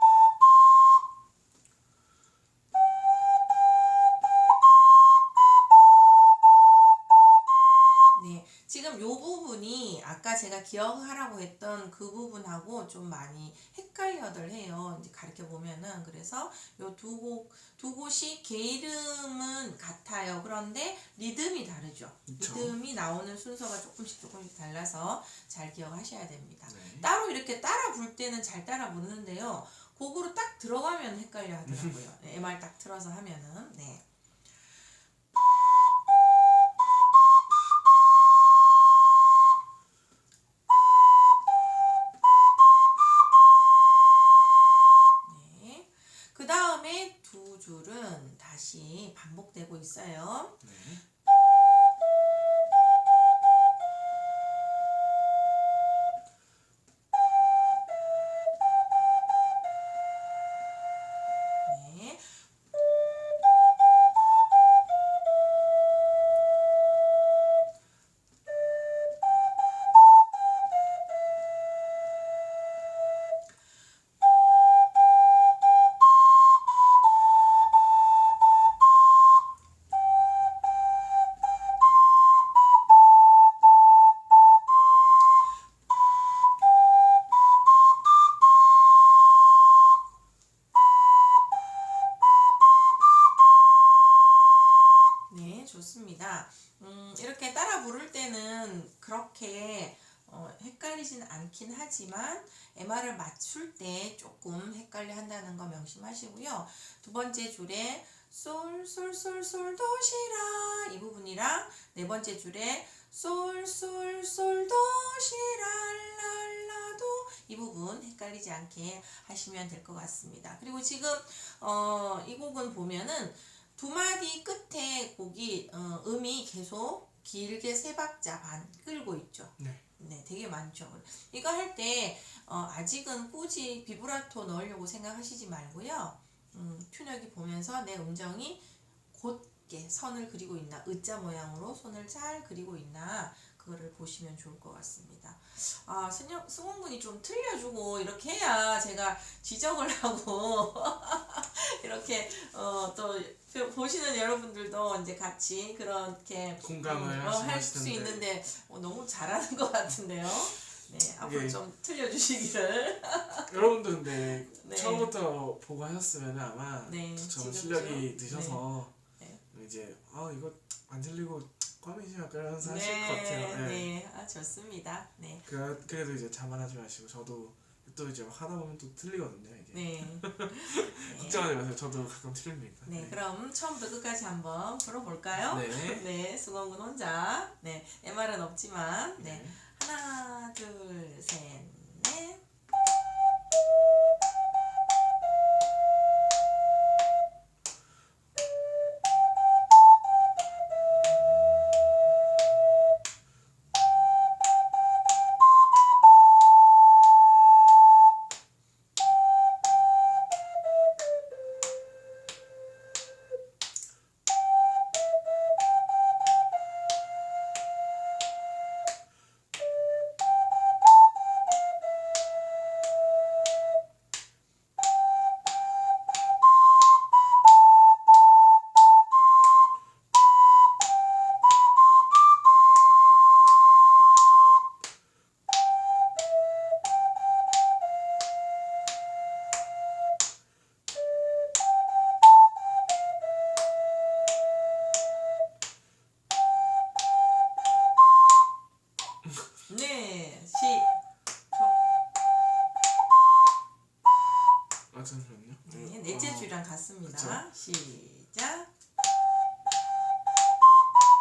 네, 지금 요 부분이 아까 제가 기억하라고 했던 그 부분하고 좀 많이 헷 헷갈려들 해요. 이제 가르쳐 보면은 그래서 요 두 곡두 곳이 개 이름은 같아요. 그런데 리듬이 다르죠. 그쵸. 리듬이 나오는 순서가 조금씩 조금씩 달라서 잘 기억하셔야 됩니다. 네. 따로 이렇게 따라 부를 때는 잘 따라 부르는데요. 곡으로 딱 들어가면 헷갈려 하더라고요. 네, MR 딱 틀어서 하면은 네. 네. 다시 반복되고 있어요. 네. 네. 좋습니다. 음, 이렇게 따라 부를 때는 그렇게 어, 헷갈리진 않긴 하지만 MR을 맞출 때 조금 헷갈려 한다는 거 명심하시고요. 두 번째 줄에 솔, 솔, 솔, 솔, 도시라 이 부분이랑 네 번째 줄에 솔, 솔, 솔, 도시라, 랄라도 이 부분 헷갈리지 않게 하시면 될 것 같습니다. 그리고 지금 어, 이 곡은 보면은 두 마디 끝에 곡이 어, 음이 계속 길게 세 박자 반 끌고 있죠. 네. 네, 되게 많죠. 이거 할때 어, 아직은 굳이 비브라토 넣으려고 생각하시지 말고요. 음, 튜너기 보면서 내 음정이 곧게 선을 그리고 있나, 의자 모양으로 손을 잘 그리고 있나 그거를 보시면 좋을 것 같습니다. 아, 승영, 승원군이 좀 틀려주고 이렇게 해야 제가 지적을 하고 이렇게 어, 또 보시는 여러분들도 이제 같이 그렇게 공감을 음, 어, 하시- 할수 하시던데. 있는데 어, 너무 잘하는 것 같은데요. 네, 앞으로 이게- 좀 틀려주시기를. 여러분들 근데 네. 처음부터 보고 하셨으면 아마 네, 저처럼 지겹죠? 실력이 드셔서 네. 이제 아 이거 안 들리고 껌이지 약간 이러면서 하실 네, 것 같아요. 네. 네, 아 좋습니다. 네, 그, 그래도 이제 자만하지 마시고 저도 또 이제 막 하다 보면 또 틀리거든요 이게. 네. 네. 걱정하지 마세요. 저도 가끔 틀립니다. 네, 그럼 처음부터 끝까지 한번 풀어볼까요? 네. 네, 수건군 혼자. 네, MR은 없지만. 네, 네. 하나, 둘, 셋,